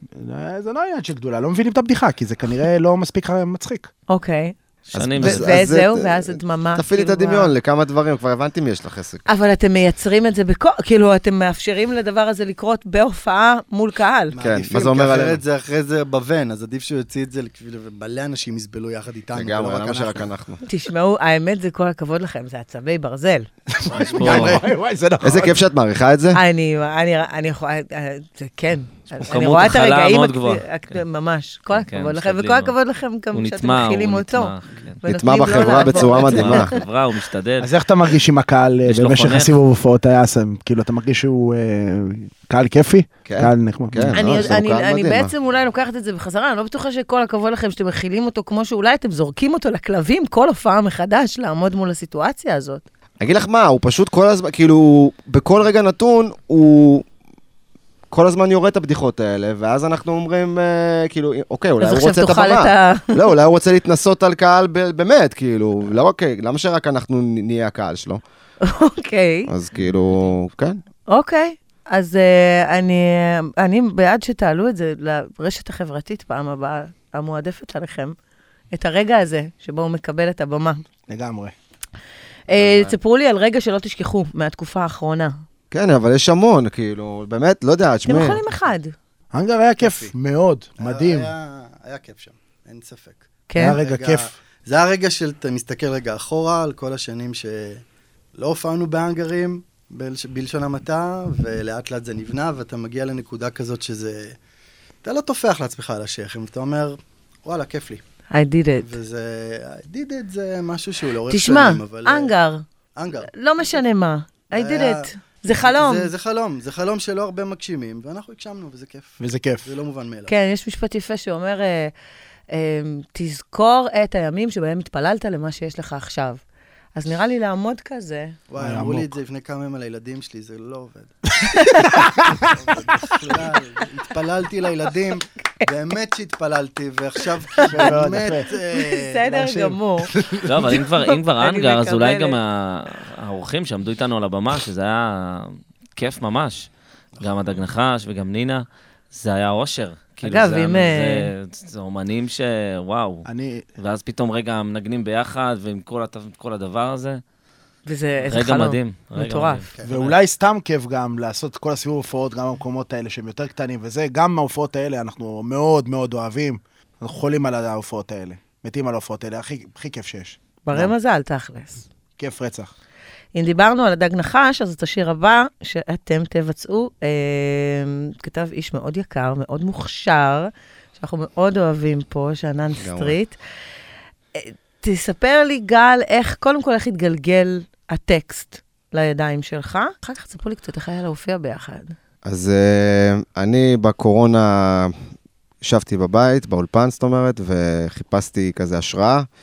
אה, זה לא עניין של גדולה, לא מבינים את הבדיחה, כי זה כנראה לא מספיק מצחיק. אוקיי. שנים אז- זה. אז- וזהו, אה, ואז הדממה. תפעילי את כאילו, הדמיון לכמה דברים, כבר הבנתי מי יש לך עסק. מה- אבל אתם מייצרים את זה בכל... כאילו, אתם מאפשרים לדבר הזה לקרות בהופעה מול קהל. כן, מעדיפים, מה זה אומר כי עלינו? אחרת זה אחרי זה בוון, אז עדיף שהוא יוציא את זה לכביל, ומלא אנשים יסבלו יחד איתנו. לגמרי, ולא רק למה שרק אנחנו. אנחנו? תשמעו, האמת זה כל הכבוד לכם, זה עצבי ברזל. יש פה- וואי, זה נכון. איזה כיף שאת מעריכה את זה. אני, אני, אני יכולה, אה, זה כן. אני כמות רואה את הכלה הרגעים, מאוד הקט- גבוהה. הקט- כן. ממש, כל כן, הכבוד כן, לכם, משתדלים וכל מאוד. הכבוד לכם הוא גם שאתם נטמע, הוא מכילים אותו. נטמע. כן. ונותנים נטמע לו בחברה לעבור. בצורה הוא מדהימה. נטמע בחברה, הוא משתדל. אז איך אתה מרגיש עם הקהל אה, יש לו במשך חונך. הסיבוב הופעות היה סם? כאילו, אתה מרגיש שהוא אה, קהל כיפי? כן. קהל נחמד. כן. אני, לא, יש לנו אני, קהל אני מדהים, אה? בעצם אולי לוקחת את זה בחזרה, אני לא בטוחה שכל הכבוד לכם שאתם מכילים אותו כמו שאולי אתם זורקים אותו לכלבים כל הופעה מחדש, לעמוד מול הסיטואציה הזאת. אני אגיד לך מה, הוא פשוט כל הזמן, כאילו, בכל רגע נתון, הוא כל הזמן יורד את הבדיחות האלה, ואז אנחנו אומרים, אה, כאילו, אוקיי, אולי אז הוא עכשיו רוצה את תאכל הבמה. את ה... לא, אולי הוא רוצה להתנסות על קהל ב- באמת, כאילו, לא רק, למה שרק אנחנו נ- נהיה הקהל שלו? אוקיי, אז כאילו, כן. אוקיי. אז אה, אני, אני בעד שתעלו את זה לרשת החברתית פעם הבאה, המועדפת עליכם, את הרגע הזה שבו הוא מקבל את הבמה. לגמרי. אה, תספרו לי על רגע שלא תשכחו מהתקופה האחרונה. כן, אבל יש המון, כאילו, באמת, לא יודע, אתם תשמעי. יכולים אחד. האנגר היה כיף, מאוד, מדהים. אה, היה- היה כיף שם, אין ספק. כן. היה רגע רגע- כיף. זה היה רגע של, אתה מסתכל רגע אחורה, על כל השנים שלא הופענו בהאנגרים, בלש- בלשון המעטה, ולאט לאט זה נבנה, ואתה מגיע לנקודה כזאת שזה... אתה לא טופח לעצמך על השכם, אתה אומר, וואלה, כיף לי. I did it. וזה... I did it זה משהו שהוא לאורך תשמע, שנים, אבל... אה, אנגר, אנגר. לא משנה מה. I היה- did it. זה חלום. זה, זה חלום, זה חלום שלא הרבה מגשימים, ואנחנו הגשמנו, וזה כיף. וזה כיף. זה לא מובן מאליו. כן, יש משפט יפה שאומר, אה, אה, תזכור את הימים שבהם התפללת למה שיש לך עכשיו. אז נראה לי לעמוד כזה, וואי, היה אמרו לי עמוק. את זה לפני כמה ימים על הילדים שלי, זה לא עובד. לא עובד בכלל, התפללתי לילדים, כן. באמת שהתפללתי, ועכשיו מאוד, באמת... אה, בסדר להקשיב. גמור. לא, אבל אם כבר- אם כבר אני אנגר, אז אולי מקבלת. גם ה- האורחים שעמדו איתנו על הבמה, שזה היה כיף ממש. גם הדג נחש וגם נינה, זה היה אושר. כאילו, אגב, זה- אם, זה- אה, זה אומנים שוואו. אני, ואז פתאום רגע מנגנים ביחד, ועם כל הת- כל הדבר הזה, וזה איזה רגע חלום. מדהים. רגע מטורף. ואולי סתם כיף גם לעשות את כל הסיבוב הופעות, גם במקומות האלה שהם יותר קטנים וזה, גם ההופעות האלה אנחנו מאוד מאוד אוהבים. אנחנו חולים על כן. ההופעות האלה, מתים על ההופעות האלה, הכי הכי כיף שיש. ברי מזל, תכלס. כיף רצח. אם דיברנו על הדג נחש, אז את השיר הבא שאתם תבצעו, אה, כתב איש מאוד יקר, מאוד מוכשר, שאנחנו מאוד אוהבים פה, שאנן סטריט. אה, תספר לי, גל, איך, קודם כל, איך התגלגל הטקסט לידיים שלך, אחר כך תספרו לי קצת איך היה להופיע ביחד. אז אה, אני בקורונה ישבתי בבית, באולפן זאת אומרת, וחיפשתי כזה השראה,